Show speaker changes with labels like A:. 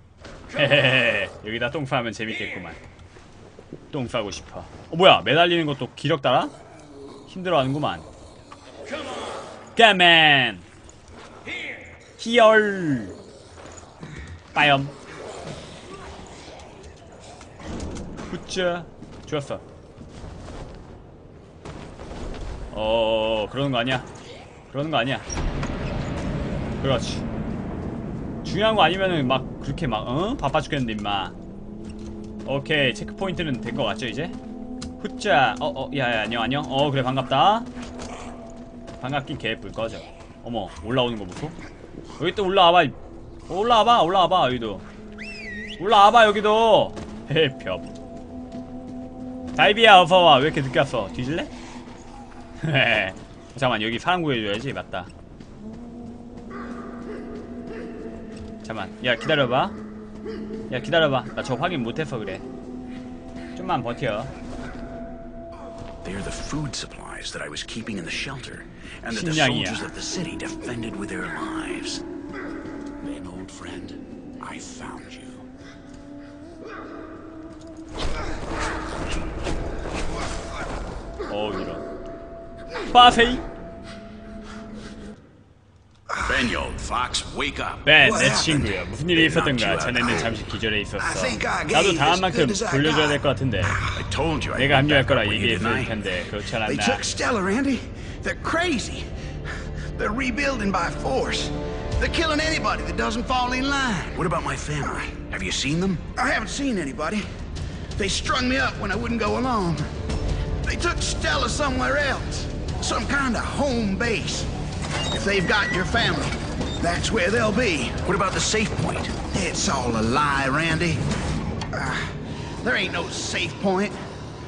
A: 헤헤헤. 여기다 똥 싸면 재밌겠구만. 똥 싸고 싶어. 어 뭐야? 매달리는 것도 기력 따라? 힘들어하는구만. 가맨. 히얼. 빠염. 굿자. 좋았어. 어 그러는 거 아니야? 그러는 거 아니야? 그렇지. 중요한 거 아니면은 막 그렇게 막 어? 바빠 죽겠는데 임마. 오케이 체크 포인트는 된 거 같죠 이제? 후짜. 어어 야야 안녕 안녕. 어 그래 반갑다. 반갑긴 개뿔 꺼져. 어머 올라오는 거 보소. 여기 또 올라와봐. 올라와봐 올라와봐 여기도. 올라와봐 여기도. 헤 벽. 다이비야 어서와 왜 이렇게 늦게 왔어? 뒤질래? 잠깐만 여기 사람 구해줘야지 맞다. 잠만 야 기다려봐 야 기다려봐 나 저 확인 못해서 그래 좀만 버텨
B: They're the food supplies that I was keeping in the shelter, and that the soldiers of the city defended with their lives. Then, old friend, I found you.
A: 어우 이런 빠세이
B: Ben,
A: 내 친구야. 무슨 일이 있었던가 전에는 잠시 기절해 있었어. 나도 다한 만큼 돌려줘야 될 것 같은데. 내가 합류할 거라 얘기했을 텐데 그렇지 않았나?
C: They're rebuilding by force. They're killing anybody that doesn't fall in line.
B: What about my family? Have you seen them?
C: I haven't seen anybody. They strung me up when I wouldn't go along. They took Stella somewhere else. Some kind of home base. If they've got your family, that's where they'll be.
B: What about the safe point?
C: It's all a lie, Randy. Uh, there ain't no safe point.